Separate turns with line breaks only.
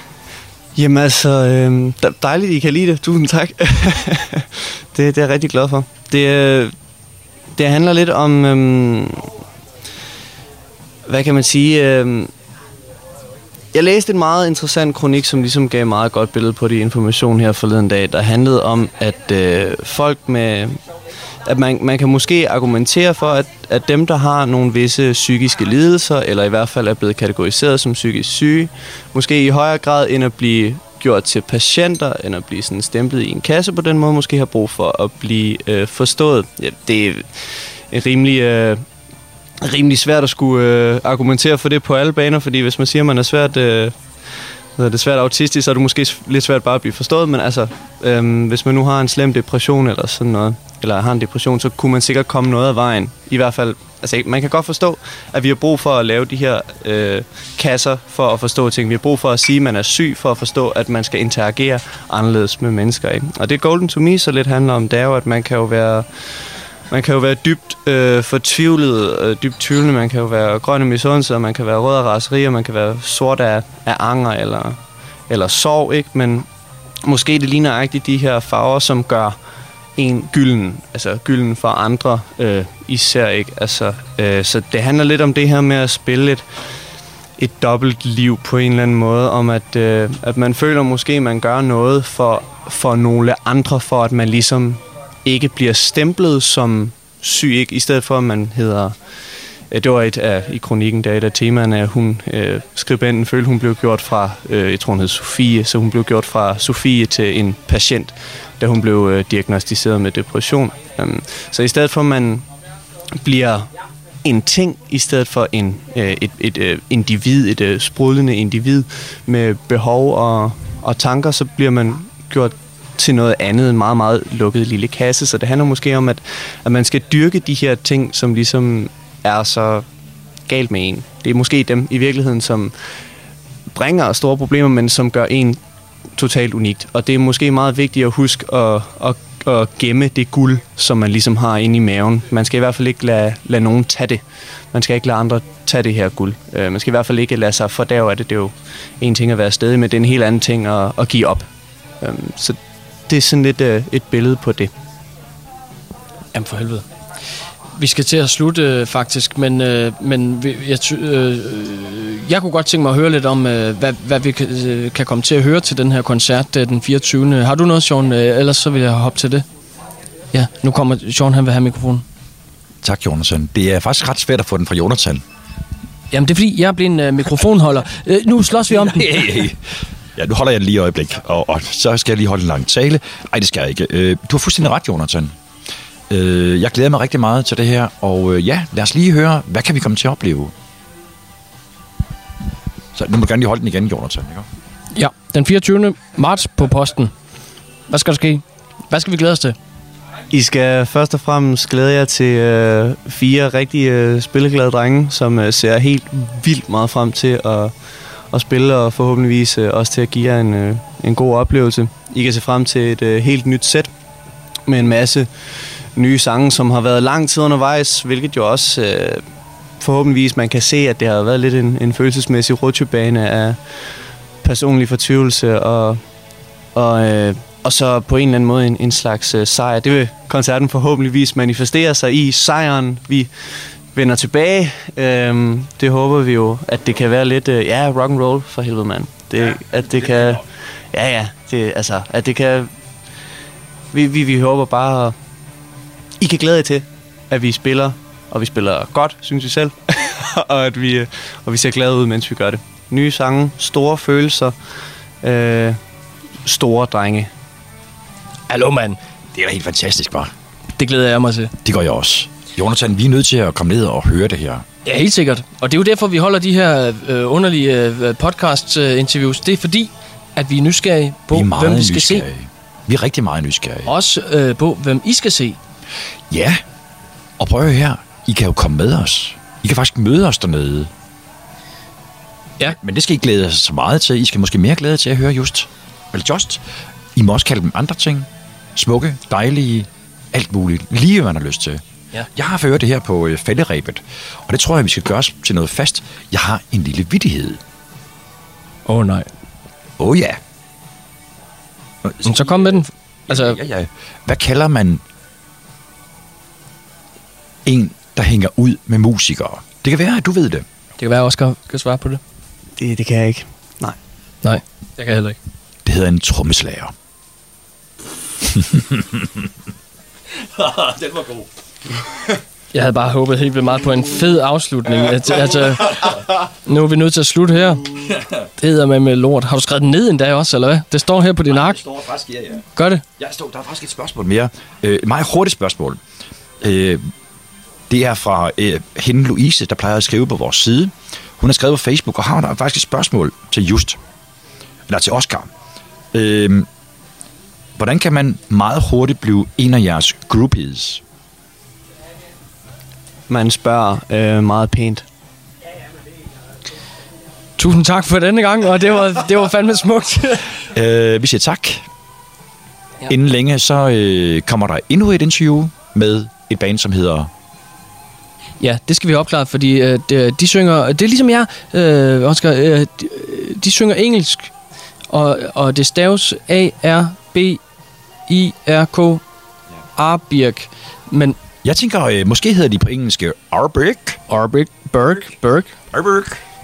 Jamen altså, øh, dejligt, I kan lide det. Tusind tak. det, det er jeg rigtig glad for. Det, øh, det handler lidt om, øh, hvad kan man sige, øh, jeg læste en meget interessant kronik, som ligesom gav meget godt billede på de information her forleden dag, der handlede om, at øh, folk med... At man, man kan måske argumentere for, at, at dem, der har nogle visse psykiske lidelser, eller i hvert fald er blevet kategoriseret som psykisk syge, måske i højere grad end at blive gjort til patienter, end at blive sådan stemplet i en kasse på den måde, måske har brug for at blive øh, forstået. Ja, det er en rimelig... Øh, rimelig svært at skulle øh, argumentere for det på alle baner, fordi hvis man siger, at man er svært, øh, det er svært autistisk, så er det måske lidt svært bare at blive forstået, men altså, øh, hvis man nu har en slem depression eller sådan noget, eller har en depression, så kunne man sikkert komme noget af vejen. I hvert fald, altså man kan godt forstå, at vi har brug for at lave de her øh, kasser for at forstå ting. Vi har brug for at sige, at man er syg for at forstå, at man skal interagere anderledes med mennesker. Ikke? Og det Golden to Me så lidt handler om, det er jo, at man kan jo være man kan jo være dybt øh, fortvivlet, øh, dybt tvivlende, man kan jo være grøn af misundelse, og man kan være rød af raseri, og man kan være sort af, af anger eller, eller sorg, ikke? Men måske det ligner nøjagtigt de her farver, som gør en gylden, altså gylden for andre øh, især, ikke? Altså, øh, så det handler lidt om det her med at spille et, et dobbelt liv på en eller anden måde, om at, øh, at man føler måske, at man gør noget for, for nogle andre, for at man ligesom ikke bliver stemplet som syg, ikke? i stedet for at man hedder øh, det var et af, i kronikken, der er et af temaerne, at hun, øh, skribenten følte, hun blev gjort fra, øh, jeg tror hun hed Sofie, så hun blev gjort fra Sofie til en patient, da hun blev øh, diagnostiseret med depression. Um, så i stedet for, at man bliver en ting i stedet for en, øh, et, et øh, individ, et øh, sprudlende individ med behov og, og tanker, så bliver man gjort til noget andet, en meget, meget lukket lille kasse. Så det handler måske om, at, at man skal dyrke de her ting, som ligesom er så galt med en. Det er måske dem i virkeligheden, som bringer store problemer, men som gør en totalt unikt. Og det er måske meget vigtigt at huske at, at, at gemme det guld, som man ligesom har inde i maven. Man skal i hvert fald ikke lade, lade nogen tage det. Man skal ikke lade andre tage det her guld. Øh, man skal i hvert fald ikke lade sig fordave af det. Det er jo en ting at være stedig med, det er en helt anden ting at, at give op. Um, så det er sådan lidt uh, et billede på det.
Jamen for helvede. Vi skal til at slutte øh, faktisk, men, øh, men jeg, ty- øh, jeg kunne godt tænke mig at høre lidt om, øh, hvad, hvad vi kan, øh, kan komme til at høre til den her koncert øh, den 24. Har du noget, Sean? Øh, ellers så vil jeg hoppe til det. Ja, nu kommer Sean, han vil have mikrofonen.
Tak, Jonathan. Det er faktisk ret svært at få den fra Jonathan.
Jamen, det er fordi, jeg er blevet en øh, mikrofonholder. Øh, nu slås vi om den.
Hey, hey. Ja, nu holder jeg den lige et øjeblik, og, og så skal jeg lige holde en lang tale. Nej, det skal jeg ikke. Øh, du har fuldstændig ret, Jonathan. Øh, jeg glæder mig rigtig meget til det her, og øh, ja, lad os lige høre, hvad kan vi komme til at opleve? Så nu må du gerne lige holde den igen, Jonathan. Ikke?
Ja, den 24. marts på posten. Hvad skal der ske? Hvad skal vi glæde os til?
I skal først og fremmest glæde jer til øh, fire rigtig øh, spilleglade drenge, som øh, ser helt vildt meget frem til at, at spille, og forhåbentligvis øh, også til at give jer en, øh, en god oplevelse. I kan se frem til et øh, helt nyt sæt med en masse nye sange, som har været lang tid undervejs, hvilket jo også øh, forhåbentligvis man kan se, at det har været lidt en, en følelsesmæssig rutsjebane af personlig fortvivlelse og, og, øh, og så på en eller anden måde en, en slags øh, sejr. Det vil koncerten forhåbentligvis manifestere sig i sejren. Vi vender tilbage. Øhm, det håber vi jo, at det kan være lidt, øh, ja, rock and roll for helvede, mand. Det, at det kan, ja, ja, det, altså, at det kan, vi, vi, vi håber bare, I kan glæde jer til, at vi spiller, og vi spiller godt, synes vi selv, og at vi, øh, og vi ser glade ud, mens vi gør det. Nye sange, store følelser, øh, store drenge.
Hallo, mand.
Det er da helt fantastisk, var.
Det glæder jeg mig til.
Det gør jeg også. Jonathan, vi er nødt til at komme ned og høre det her.
Ja, helt sikkert. Og det er jo derfor, vi holder de her øh, underlige øh, podcast-interviews. Det er fordi, at vi er nysgerrige på,
vi er meget
hvem vi skal se.
nysgerrige. Vi er rigtig meget nysgerrige.
Også øh, på, hvem I skal se.
Ja, og prøv her. I kan jo komme med os. I kan faktisk møde os dernede.
Ja.
Men det skal I glæde jer så meget til. I skal måske mere glæde jer til at høre just. Eller just. I må også kalde dem andre ting. Smukke, dejlige, alt muligt. Lige hvad man har lyst til.
Ja.
Jeg har ført det her på øh. Og det tror jeg, vi skal gøre os til noget fast. Jeg har en lille vittighed.
Åh oh, nej.
Åh oh, ja.
Men så kom med den. Altså,
Ja, ja. Hvad kalder man en, der hænger ud med musikere? Det kan være, at du ved det.
det kan være, at Oscar kan svare på det.
Det, det kan jeg ikke. Nej.
Nej, jeg kan heller ikke.
Det hedder en trommeslager.
Jeg havde bare håbet helt vildt meget på en fed afslutning. At, altså, nu er vi nødt til at slutte her. Det hedder med med lort. Har du skrevet den ned endda også, eller hvad? Det står her på din ark.
står faktisk, ja, ja.
Gør det.
Jeg står, der er faktisk et spørgsmål mere. Øh, et meget hurtigt spørgsmål. Øh, det er fra øh, hende Louise, der plejer at skrive på vores side. Hun har skrevet på Facebook, og har der faktisk et spørgsmål til Just. Eller til Oscar. Øh, hvordan kan man meget hurtigt blive en af jeres groupies?
Man spørger øh, meget pænt.
Tusind tak for denne gang, og det var, det var fandme smukt.
Øh, vi siger tak.
Ja.
Inden længe, så øh, kommer der endnu et interview med et band, som hedder...
ja, det skal vi have opklaret, fordi øh, de, de synger... Det er ligesom jeg, øh, Oscar. Øh, de, de synger engelsk, og, og det staves A-R-B-I-R-K. Arbirk. Men
Jeg tænker, øh, måske hedder de på engelsk Arbirk.
Arbirk, Berg, Berg.
Arbirk.